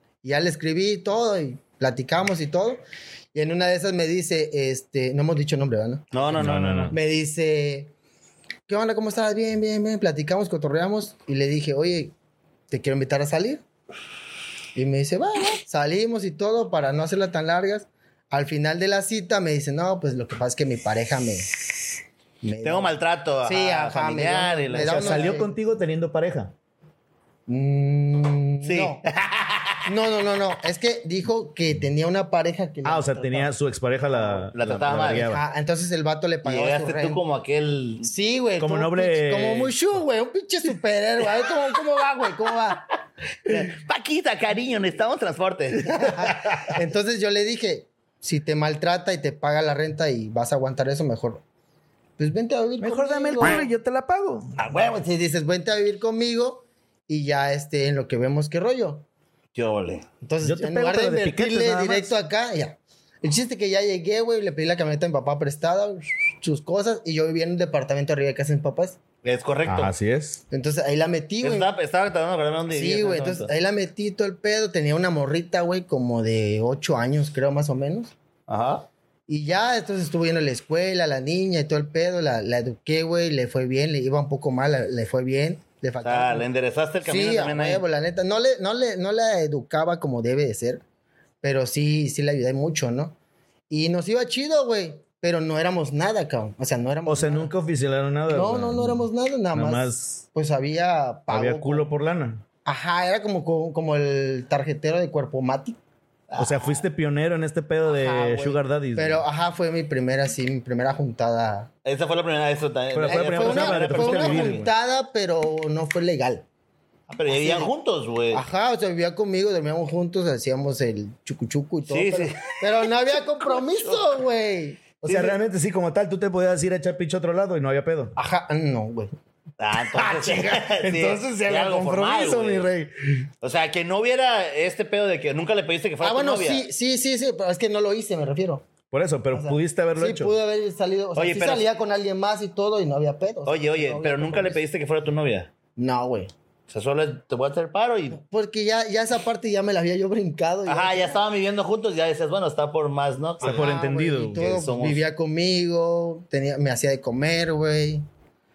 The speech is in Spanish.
Y ya le escribí todo y platicamos y todo. Y en una de esas me dice, este, no hemos dicho nombre, ¿verdad? no? No, no, no, no, no. Me dice, ¿qué onda? ¿Cómo estás? Bien, bien, bien. Platicamos, cotorreamos. Y le dije, oye, te quiero invitar a salir. Y me dice, va, va. Salimos y todo para no hacerla tan largas. Al final de la cita me dice, no, pues lo que pasa es que mi pareja me... me Tengo maltrato ajá, Sí, ajá, familiar me y da- la- me O da- sea, no, salió sí. contigo teniendo pareja. Mm, Sí. No. No, no, no, no. Es que dijo que tenía una pareja que... la Ah, o sea, maltrataba. tenía su expareja la... La trataba mal. vergueaba. Ajá, entonces el vato le Y pagaba su llegaste tú renta. como aquel... Sí, güey. Como un noble- pinche- Como Mushu, güey. Un pinche superhéroe. A ver cómo, cómo va, güey. ¿Cómo va? Paquita, cariño, necesitamos transporte. Entonces yo le dije, si te maltrata y te paga la renta y vas a aguantar eso, mejor. Pues vente a vivir Mejor dame el conmigo. perro y yo te la pago. A Huevo, si dices, vente a vivir conmigo y ya este, en lo que vemos qué rollo. Yo, ole. Entonces, Yo te en pego, lugar de pero de piquetes invertirle nada más. directo acá, ya. El chiste que ya llegué, güey, le pedí la camioneta a mi papá prestada, sus cosas, y yo vivía en un departamento arriba de casa de mis papás. Es correcto. así es. Entonces ahí la metí, güey. estaba, estaba tratando de acordarme dónde vivía Sí, en güey, ese entonces momento. ahí la metí todo el pedo. Tenía una morrita, güey, como de 8 años, creo, más o menos. Ajá. Y ya, entonces estuvo yendo a la escuela, la niña y todo el pedo, la, la eduqué, güey, le fue bien, le iba un poco mal, la- le fue bien, le O sea, faltaba. le enderezaste el camino sí, a también ahí. huevo, la neta, no le, no le, no la educaba como debe de ser, pero sí, sí le ayudé mucho, ¿no? Y nos iba chido, güey, pero no éramos nada, cabrón. O sea, no éramos O sea, nada. nunca oficialaron nada. No, güey. no, no éramos nada, Nada nada, más. más Pues había pago. había culo por lana. Ajá, era como, como, como el tarjetero de cuerpo mati. O sea, fuiste pionero en este pedo de Ajá, güey. Sugar Daddy. Pero, ajá, fue mi primera, sí, mi primera juntada. Esa fue la primera vez. Eso también. Pero fue la Eh, primera Fue vez que una, te fue pusiste a una vivir, güey. juntada, pero no fue legal. Ah, Pero vivían juntos, güey. Ajá, o sea, vivía conmigo, dormíamos juntos, hacíamos el chucuchuco y todo. Sí, pero, sí. pero no había compromiso, güey. O sea, realmente sí, como tal, tú te podías ir a echar pinche a otro lado y no había pedo. Ajá, no, güey. Ah, entonces. Entonces sí, se había algo compromiso, formal, mi güey. rey. O sea, que no hubiera este pedo de que nunca le pediste que fuera Ah, tu bueno, novia. sí, sí, sí, sí, pero es que no lo hice, me refiero. Por eso, pero O sea, pudiste haberlo sí, hecho. pude haber salido, o sea, Oye, sí pero- salía con alguien más y todo y no había pedo. o sea, Oye, no oye, había pero nunca le compromiso. pediste que fuera tu novia. No, güey. O sea, solo es, te voy a hacer paro y. Porque ya, ya esa parte ya me la había yo brincado. ya- Ajá, ya estaban viviendo juntos, ya decías, bueno, está por más, ¿no? sea, por entendido, güey, y güey, todo, que somos- Vivía conmigo, tenía, me hacía de comer, güey.